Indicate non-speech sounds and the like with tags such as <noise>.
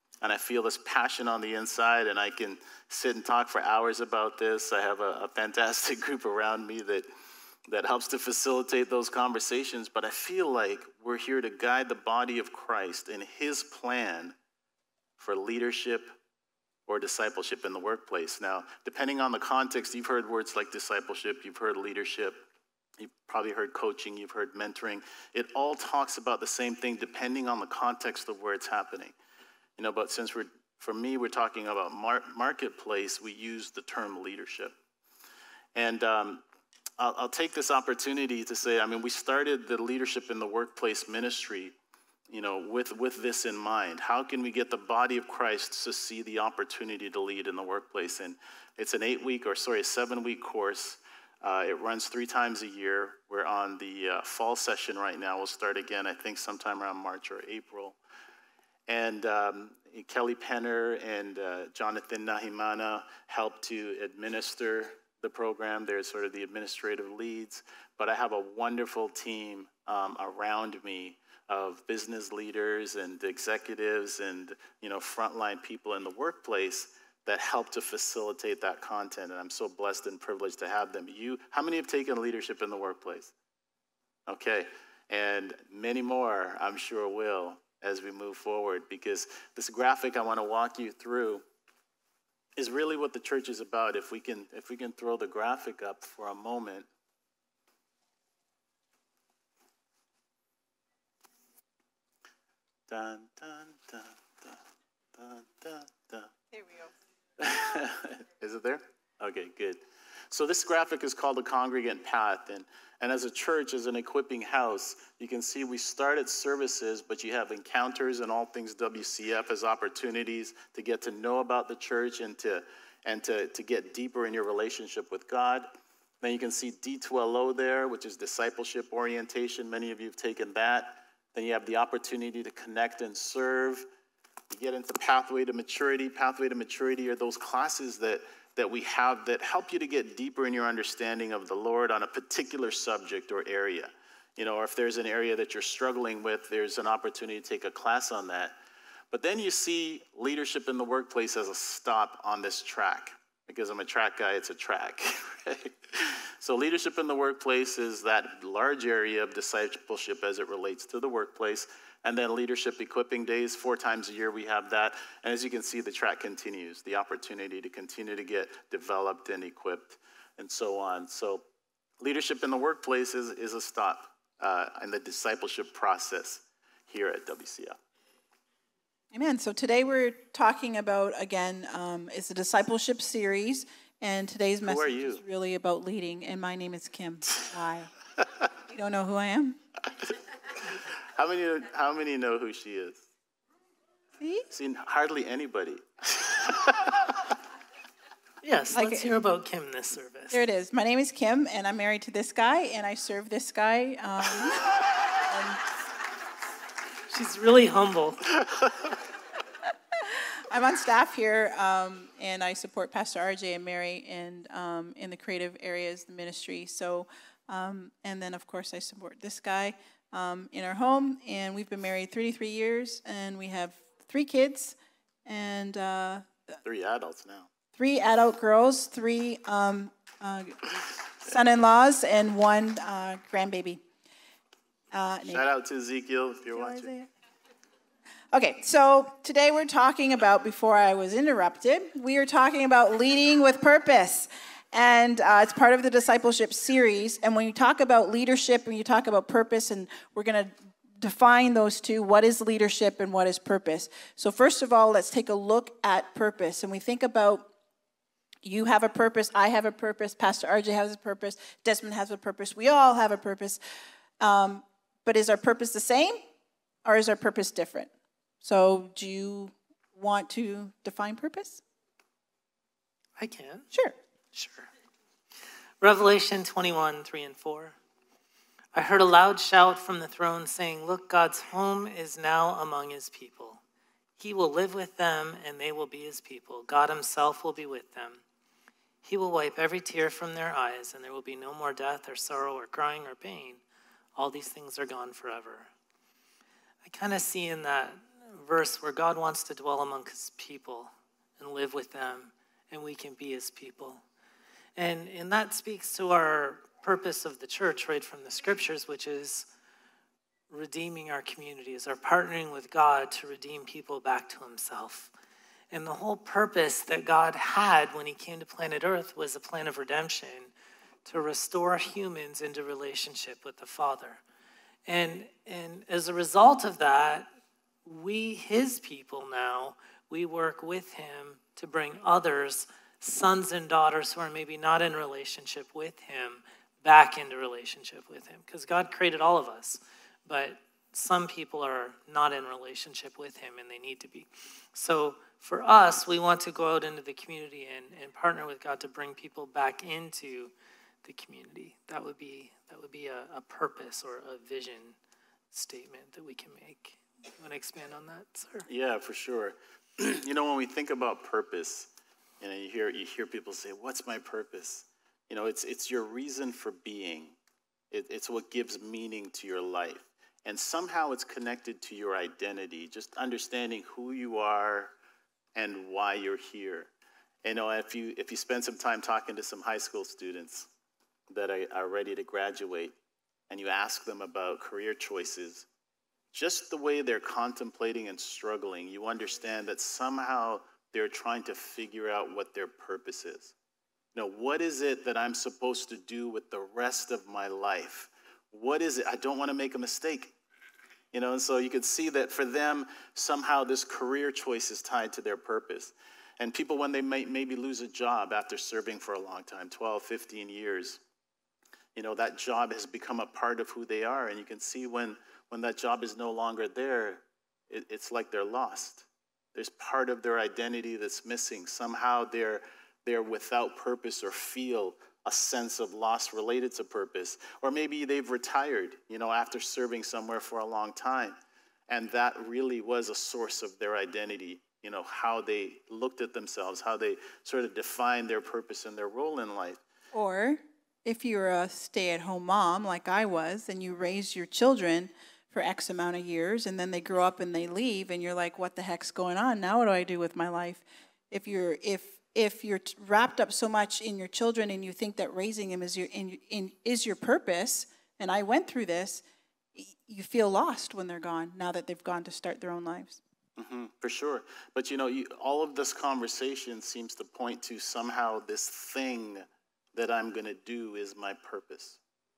and I feel this passion on the inside, and I can sit and talk for hours about this. I have a, a fantastic <laughs> group around me that that helps to facilitate those conversations, but I feel like we're here to guide the body of Christ in his plan for leadership or discipleship in the workplace. Now, depending on the context, you've heard words like discipleship, you've heard leadership, you've probably heard coaching, you've heard mentoring. It all talks about the same thing depending on the context of where it's happening. You know, but since we're, for me, we're talking about mar- marketplace, we use the term leadership. And um, I'll, I'll take this opportunity to say, I mean, we started the leadership in the workplace ministry you know, with, with this in mind. How can we get the body of Christ to see the opportunity to lead in the workplace? And it's an eight week, or sorry, a seven week course. Uh, it runs three times a year. We're on the uh, fall session right now. We'll start again, I think, sometime around March or April. And um, Kelly Penner and uh, Jonathan Nahimana help to administer the program. They're sort of the administrative leads. But I have a wonderful team um, around me of business leaders and executives and you know frontline people in the workplace that help to facilitate that content and i'm so blessed and privileged to have them you how many have taken leadership in the workplace okay and many more i'm sure will as we move forward because this graphic i want to walk you through is really what the church is about if we can if we can throw the graphic up for a moment Dun, dun, dun, dun, dun, dun, dun. Here we go. <laughs> is it there? Okay, good. So this graphic is called the congregant path, and, and as a church, as an equipping house, you can see we start at services, but you have encounters and all things WCF as opportunities to get to know about the church and to and to, to get deeper in your relationship with God. Then you can see D2LO there, which is discipleship orientation. Many of you have taken that. Then you have the opportunity to connect and serve. You get into Pathway to Maturity. Pathway to Maturity are those classes that, that we have that help you to get deeper in your understanding of the Lord on a particular subject or area. You know, or if there's an area that you're struggling with, there's an opportunity to take a class on that. But then you see leadership in the workplace as a stop on this track. Because I'm a track guy, it's a track. <laughs> So, leadership in the workplace is that large area of discipleship as it relates to the workplace. And then leadership equipping days, four times a year we have that. And as you can see, the track continues, the opportunity to continue to get developed and equipped and so on. So, leadership in the workplace is, is a stop uh, in the discipleship process here at WCF. Amen. So today we're talking about, again, um, it's a discipleship series. And today's message is really about leading. And my name is Kim. <laughs> Why? you don't know who I am? <laughs> how many? How many know who she is? See? Seen hardly anybody. <laughs> yes, like, let's hear about Kim this service. There it is. My name is Kim, and I'm married to this guy, and I serve this guy. Um, She's really humble. <laughs> I'm on staff here, um, and I support Pastor RJ and Mary and um, in the creative areas, the ministry. So, um, and then of course I support this guy um, in our home, and we've been married 33 years, and we have three kids, and uh, three adults now. Three adult girls, three um, uh, son-in-laws, and one uh, grandbaby. Uh, Shout out to Ezekiel if you're watching. Okay, so today we're talking about, before I was interrupted, we are talking about leading with purpose. And uh, it's part of the discipleship series. And when you talk about leadership and you talk about purpose, and we're going to define those two what is leadership and what is purpose. So, first of all, let's take a look at purpose. And we think about You have a purpose, I have a purpose, Pastor RJ has a purpose, Desmond has a purpose, we all have a purpose. Um, but is our purpose the same or is our purpose different? So, do you want to define purpose? I can. Sure. Sure. Revelation 21, 3 and 4. I heard a loud shout from the throne saying, Look, God's home is now among his people. He will live with them, and they will be his people. God himself will be with them. He will wipe every tear from their eyes, and there will be no more death or sorrow or crying or pain. All these things are gone forever. I kind of see in that verse where God wants to dwell among his people and live with them, and we can be his people. And, and that speaks to our purpose of the church right from the scriptures, which is redeeming our communities, or partnering with God to redeem people back to himself. And the whole purpose that God had when he came to planet Earth was a plan of redemption to restore humans into relationship with the Father. And, and as a result of that, we, his people now, we work with him to bring others, sons and daughters who are maybe not in relationship with him, back into relationship with him. Because God created all of us, but some people are not in relationship with him and they need to be. So for us, we want to go out into the community and, and partner with God to bring people back into the community. That would be that would be a, a purpose or a vision statement that we can make. You want to expand on that, sir? Yeah, for sure. <clears throat> you know, when we think about purpose, you know, you hear you hear people say, "What's my purpose?" You know, it's it's your reason for being. It, it's what gives meaning to your life, and somehow it's connected to your identity. Just understanding who you are and why you're here. You know, if you if you spend some time talking to some high school students that are, are ready to graduate, and you ask them about career choices, just the way they're contemplating and struggling, you understand that somehow they're trying to figure out what their purpose is. You know, what is it that I'm supposed to do with the rest of my life? What is it? I don't want to make a mistake. You know, and so you can see that for them, somehow this career choice is tied to their purpose. And people, when they may, maybe lose a job after serving for a long time 12, 15 years you know, that job has become a part of who they are. And you can see when, when that job is no longer there, it, it's like they're lost. There's part of their identity that's missing. Somehow they're, they're without purpose or feel a sense of loss related to purpose. Or maybe they've retired, you know, after serving somewhere for a long time. And that really was a source of their identity, you know, how they looked at themselves, how they sort of defined their purpose and their role in life. Or if you're a stay at home mom like I was and you raise your children for X amount of years and then they grow up and they leave and you're like, what the heck's going on? Now what do I do with my life? If you're if if you're wrapped up so much in your children and you think that raising them is your in, in, is your purpose, and I went through this, you feel lost when they're gone. Now that they've gone to start their own lives. Mm-hmm, for sure, but you know, you, all of this conversation seems to point to somehow this thing that I'm going to do is my purpose.